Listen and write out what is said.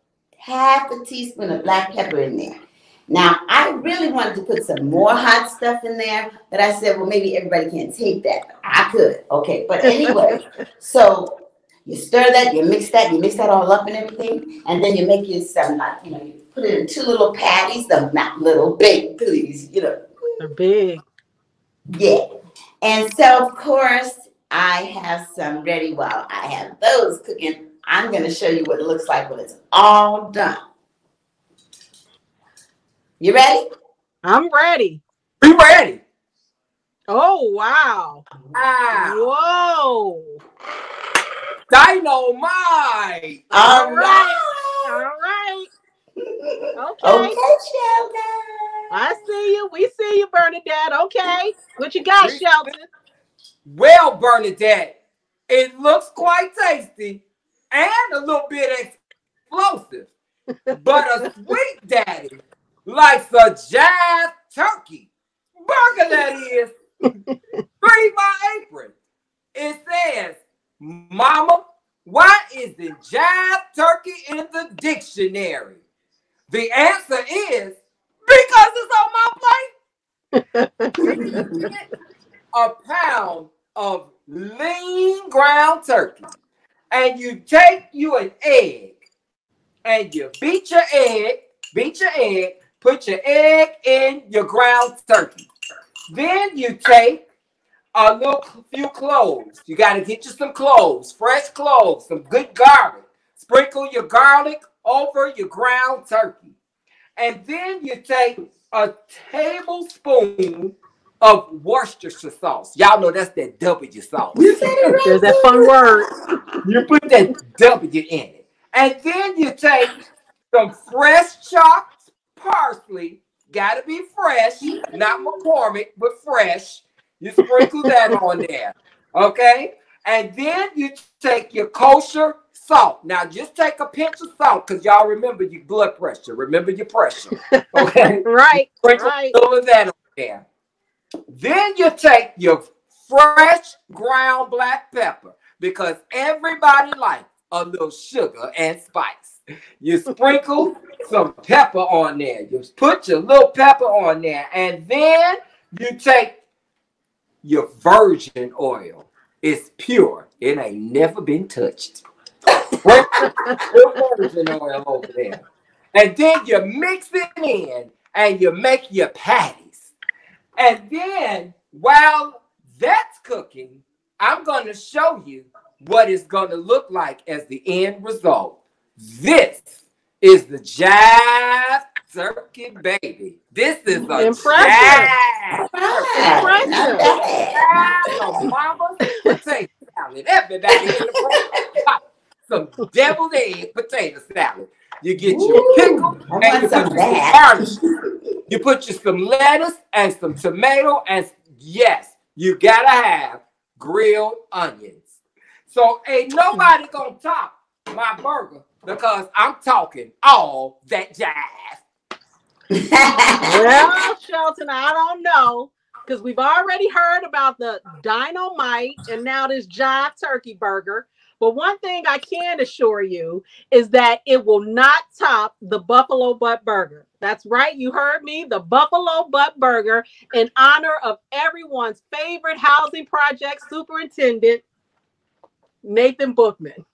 half a teaspoon of black pepper in there. Now I really wanted to put some more hot stuff in there, but I said, well, maybe everybody can't take that. I could, okay. But anyway, so you stir that, you mix that, you mix that all up and everything, and then you make you some like you know you put it in two little patties, the not little big, please, you know, They're big. yeah. And so, of course, I have some ready while I have those cooking. I'm going to show you what it looks like when it's all done. You ready? I'm ready. Be ready. Oh wow. Ah, Whoa. Dynamite. All All right. All right. Okay. Okay, Shelton. I see you. We see you, BernNadette. Okay. What you got, We- Shelton? Well, BernNadette, it looks quite tasty and a little bit explosive, but a sweet daddy likes a jazz turkey burger. That is, read my apron. It says, "Mama, why isn't jive turkey in the dictionary?" The answer is because it's on my plate. a pound of lean ground turkey and you take you an egg and you beat your egg, beat your egg, put your egg in your ground turkey. Then you take Uh, a little few cloves. You got to get you some cloves, fresh cloves, some good garlic. Sprinkle your garlic over your ground turkey. And then you take a tablespoon of Worcestershire sauce. Y'all know that's that W sauce. You said it right. There's that fun word. You put that W in it. And then you take some fresh chopped parsley. Gotta be fresh, not McCormick, but fresh. You sprinkle that on there. Okay? And then you take your kosher salt. Now just take a pinch of salt because y'all remember your blood pressure. Remember your pressure. Okay. Right. Sprinkle Right. a little of that on there. Then you take your fresh ground black pepper because everybody likes a little sugar and spice. You sprinkle some pepper on there. You put your little pepper on there, and then you take your virgin oil. It's pure. It ain't never been touched. Virgin oil over there. And then you mix it in and you make your patties. And then while that's cooking, I'm going to show you what it's going to look like as the end result. This is the jive turkey baby. This is a Impressive. jive Right. Not mama's potato salad. Everybody in the front, some deviled egg potato salad. You get your Ooh, pickle I and you put your. You put your some lettuce and some tomato and yes, you gotta have grilled onions. So ain't nobody gonna top my burger because I'm talking all that jive. Well, Shelton, I don't know because we've already heard about the dynamite and now this jive turkey burger. But one thing I can assure you is that it will not top the buffalo butt burger. That's right, you heard me, the buffalo butt burger in honor of everyone's favorite housing project superintendent, Nathan Bookman.